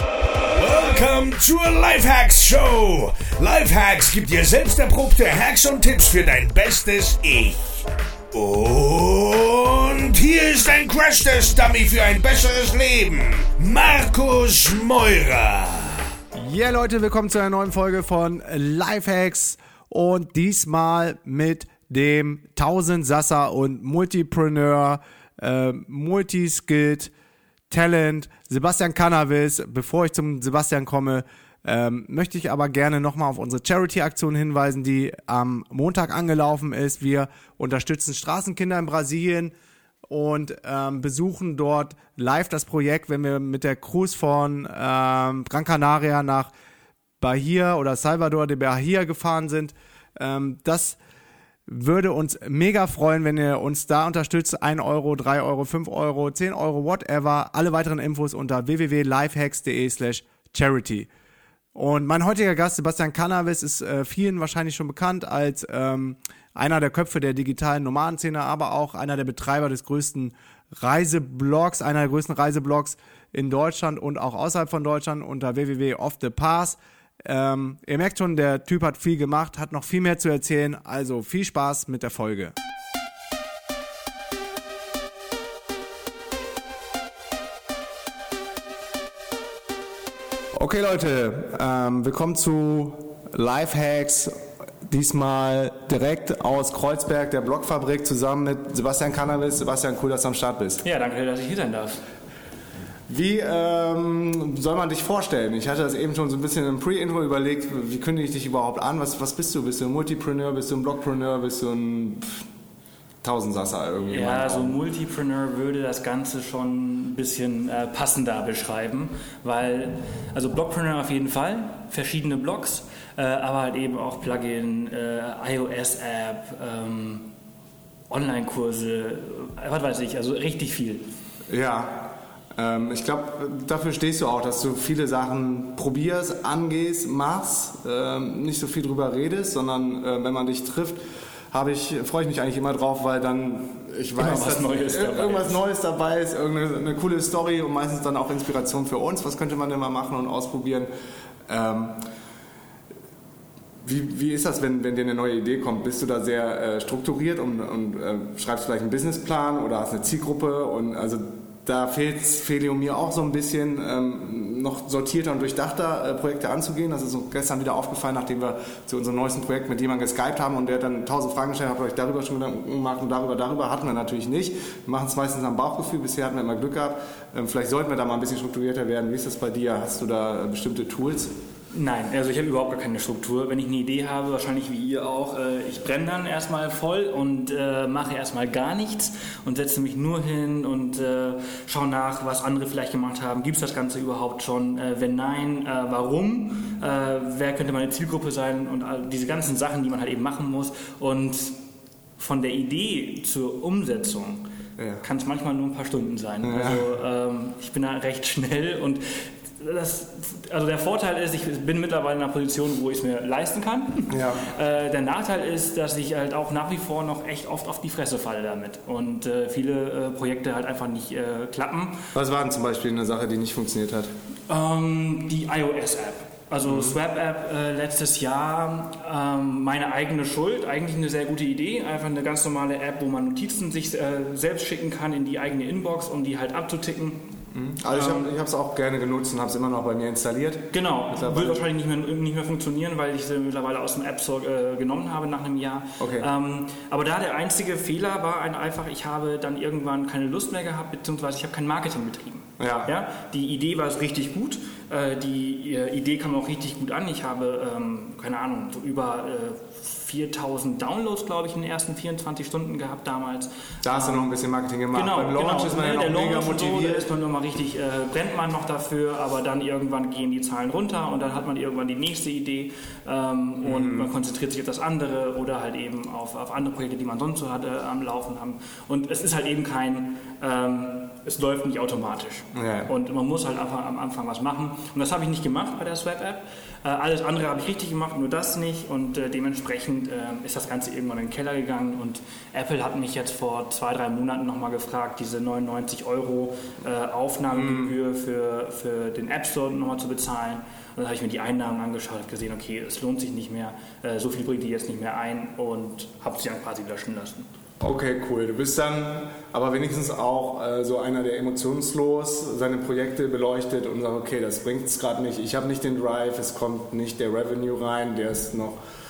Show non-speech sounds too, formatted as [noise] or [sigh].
Welcome zur Lifehacks Show. Lifehacks gibt dir selbst erprobte Hacks und Tipps für dein bestes Ich. Und hier ist ein Crash-Test-Dummy für ein besseres Leben. Markus Meurer. Ja, Leute, willkommen zu einer neuen Folge von Lifehacks und diesmal mit dem 1000 Sasser und Multipreneur äh, Multiskilled Talent Sebastian Cannabis. Bevor ich zum Sebastian komme, ähm, möchte ich aber gerne nochmal auf unsere Charity-Aktion hinweisen, die am Montag angelaufen ist. Wir unterstützen Straßenkinder in Brasilien und ähm, besuchen dort live das Projekt, wenn wir mit der Cruise von ähm, Gran Canaria nach Bahia oder Salvador de Bahia gefahren sind. Ähm, das würde uns mega freuen, wenn ihr uns da unterstützt. 1 Euro, 3 Euro, 5 Euro, 10 Euro, whatever. Alle weiteren Infos unter www.lifehacks.de slash charity. Und mein heutiger Gast, Sebastian Cannabis, ist äh, vielen wahrscheinlich schon bekannt als ähm, einer der Köpfe der digitalen Nomadenszene, aber auch einer der Betreiber des größten Reiseblogs, einer der größten Reiseblogs in Deutschland und auch außerhalb von Deutschland unter www.offthepass. Ähm, ihr merkt schon, der Typ hat viel gemacht, hat noch viel mehr zu erzählen. Also viel Spaß mit der Folge. Okay Leute, ähm, willkommen zu Lifehacks. Diesmal direkt aus Kreuzberg, der Blockfabrik, zusammen mit Sebastian Cannabis. Sebastian, cool, dass du am Start bist. Ja, danke, dass ich hier sein darf. Wie ähm, soll man dich vorstellen? Ich hatte das eben schon so ein bisschen im Pre-Intro überlegt. Wie kündige ich dich überhaupt an? Was, was bist du? Bist du ein Multipreneur? Bist du ein Blogpreneur? Bist du ein Tausendsasser irgendwie? Ja, so Multipreneur würde das Ganze schon ein bisschen äh, passender beschreiben, weil, also Blogpreneur auf jeden Fall, verschiedene Blogs, äh, aber halt eben auch Plugin, äh, iOS-App, ähm, Online-Kurse, äh, was weiß ich, also richtig viel. Ja, ähm, ich glaube, dafür stehst du auch, dass du viele Sachen probierst, angehst, machst, ähm, nicht so viel drüber redest, sondern äh, wenn man dich trifft, habe ich, freue ich mich eigentlich immer drauf, weil dann ich weiß, dass Neues irgendwas ist. Neues dabei ist, irgendeine eine coole Story und meistens dann auch Inspiration für uns. Was könnte man denn mal machen und ausprobieren? Ähm, wie, wie ist das, wenn, wenn dir eine neue Idee kommt? Bist du da sehr äh, strukturiert und, und äh, schreibst vielleicht einen Businessplan oder hast eine Zielgruppe? Und also da fehlt Felio mir auch so ein bisschen, ähm, noch sortierter und durchdachter äh, Projekte anzugehen. Das ist so gestern wieder aufgefallen, nachdem wir zu unserem neuesten Projekt mit jemandem geskypt haben und der dann tausend Fragen gestellt hat, habt ihr euch darüber schon Gedanken gemacht und darüber, darüber hatten wir natürlich nicht. Wir machen es meistens am Bauchgefühl. Bisher hatten wir immer Glück gehabt. Ähm, vielleicht sollten wir da mal ein bisschen strukturierter werden. Wie ist das bei dir? Hast du da äh, bestimmte Tools? Nein, also ich habe überhaupt gar keine Struktur. Wenn ich eine Idee habe, wahrscheinlich wie ihr auch, äh, ich brenne dann erstmal voll und äh, mache erstmal gar nichts und setze mich nur hin und äh, schaue nach, was andere vielleicht gemacht haben. Gibt es das Ganze überhaupt schon? Äh, wenn nein, äh, warum? Äh, wer könnte meine Zielgruppe sein? Und all diese ganzen Sachen, die man halt eben machen muss. Und von der Idee zur Umsetzung Ja. kann es manchmal nur ein paar Stunden sein. Also ähm, ich bin da recht schnell und das, also der Vorteil ist, ich bin mittlerweile in einer Position, wo ich es mir leisten kann. Ja. [laughs] Äh, der Nachteil ist, dass ich halt auch nach wie vor noch echt oft auf die Fresse falle damit und äh, viele äh, Projekte halt einfach nicht äh, klappen. Was war denn zum Beispiel eine Sache, die nicht funktioniert hat? Ähm, die iOS-App. Also Swap-App äh, letztes Jahr, ähm, meine eigene Schuld, eigentlich eine sehr gute Idee. Einfach eine ganz normale App, wo man Notizen sich äh, selbst schicken kann in die eigene Inbox, um die halt abzuticken. Also ich habe es auch gerne genutzt und habe es immer noch bei mir installiert. Genau, wird wahrscheinlich nicht mehr, nicht mehr funktionieren, weil ich sie mittlerweile aus dem App Store äh, genommen habe nach einem Jahr. Okay. Ähm, aber da der einzige Fehler war ein einfach, ich habe dann irgendwann keine Lust mehr gehabt, beziehungsweise ich habe kein Marketing betrieben. Ja. Ja, die Idee war richtig gut, äh, die äh, Idee kam auch richtig gut an. Ich habe, ähm, keine Ahnung, so über äh, 4000 Downloads, glaube ich, in den ersten 24 Stunden gehabt damals. Da hast du noch ein bisschen Marketing gemacht. Genau, Beim Launch genau. ist man Ne, ja der noch mega Launch So, da motiviert. ist man nochmal richtig äh, brennt man noch dafür, aber dann irgendwann gehen die Zahlen runter und dann hat man irgendwann die nächste Idee ähm, mhm. und man konzentriert sich auf das andere oder halt eben auf, auf andere Projekte, die man sonst so hat äh, am Laufen haben. Und es ist halt eben kein, ähm, es läuft nicht automatisch. Ja. Und man muss halt einfach am Anfang was machen. Und das habe ich nicht gemacht bei der Swap-App. Äh, alles andere habe ich richtig gemacht, nur das nicht. Und äh, dementsprechend äh, ist das Ganze irgendwann in den Keller gegangen. Und Apple hat mich jetzt vor zwei, drei Monaten nochmal gefragt, diese 99 Euro äh, Aufnahmegebühr mm. für, für den App Store nochmal zu bezahlen. Und dann habe ich mir die Einnahmen angeschaut und gesehen, okay, es lohnt sich nicht mehr, so viel bringt die jetzt nicht mehr ein und habe sie dann quasi löschen lassen. Okay, cool. Du bist dann aber wenigstens auch äh, so einer, der emotionslos seine Projekte beleuchtet und sagt, okay, das bringt es gerade nicht, ich habe nicht den Drive, es kommt nicht der Revenue rein, der ist noch